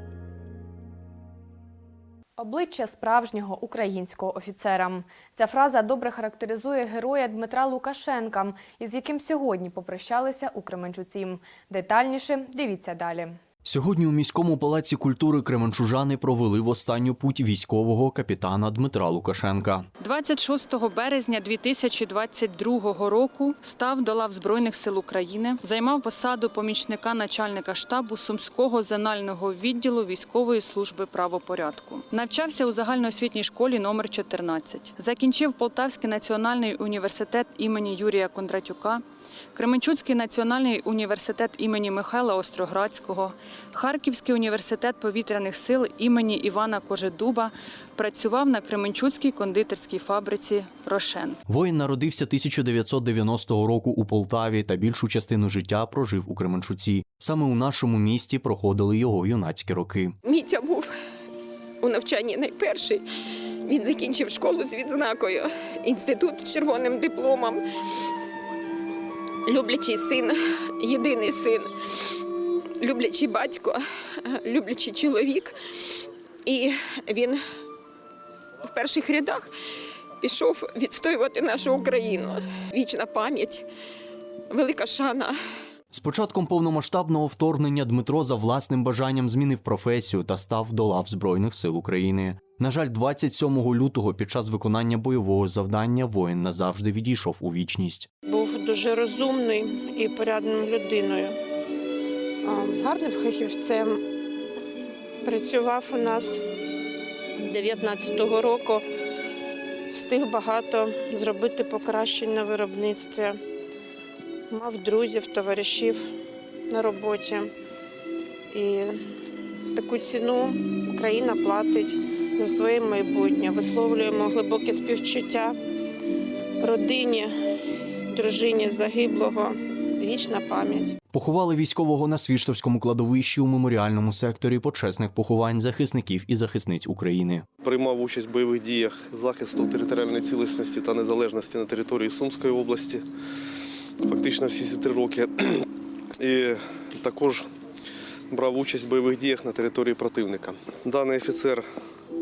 Обличчя справжнього українського офіцера. Ця фраза добре характеризує героя Дмитра Лукашенка, із яким сьогодні попрощалися у Кременчуці. Детальніше дивіться далі. Сьогодні у міському палаці культури кременчужани провели в останню путь військового капітана Дмитра Лукашенка. 26 березня 2022 року став до лав Збройних сил України, займав посаду помічника начальника штабу Сумського зонального відділу військової служби правопорядку. Навчався у загальноосвітній школі номер 14. Закінчив Полтавський національний університет імені Юрія Кондратюка, Кременчуцький національний університет імені Михайла Остроградського, Харківський університет повітряних сил імені Івана Кожедуба. Працював на Кременчуцькій кондитерській фабриці Рошен. Воїн народився 1990 року у Полтаві та більшу частину життя прожив у Кременчуці. Саме у нашому місті проходили його юнацькі роки. Мітя був у навчанні найперший. Він закінчив школу з відзнакою, інститут з червоним дипломом. Люблячий син, єдиний син, люблячий батько, люблячий чоловік. І він в перших рядах пішов відстоювати нашу Україну. Вічна пам'ять, велика шана. З початком повномасштабного вторгнення Дмитро за власним бажанням змінив професію та став до лав Збройних сил України. На жаль, 27 лютого під час виконання бойового завдання воїн назавжди відійшов у вічність. був дуже розумний і порядною людиною. Гарним фахівцем працював у нас 19-го року, встиг багато зробити покращень на виробництві, мав друзів, товаришів на роботі. І таку ціну Україна платить за своє майбутнє. Висловлюємо глибоке співчуття родині дружині загиблого. Вічна пам'ять. Поховали військового на Свіштовському кладовищі у меморіальному секторі почесних поховань захисників і захисниць України. Приймав участь в бойових діях захисту територіальної цілісності та незалежності на території Сумської області. Фактично всі ці три роки. І також брав участь в бойових діях на території противника. Даний офіцер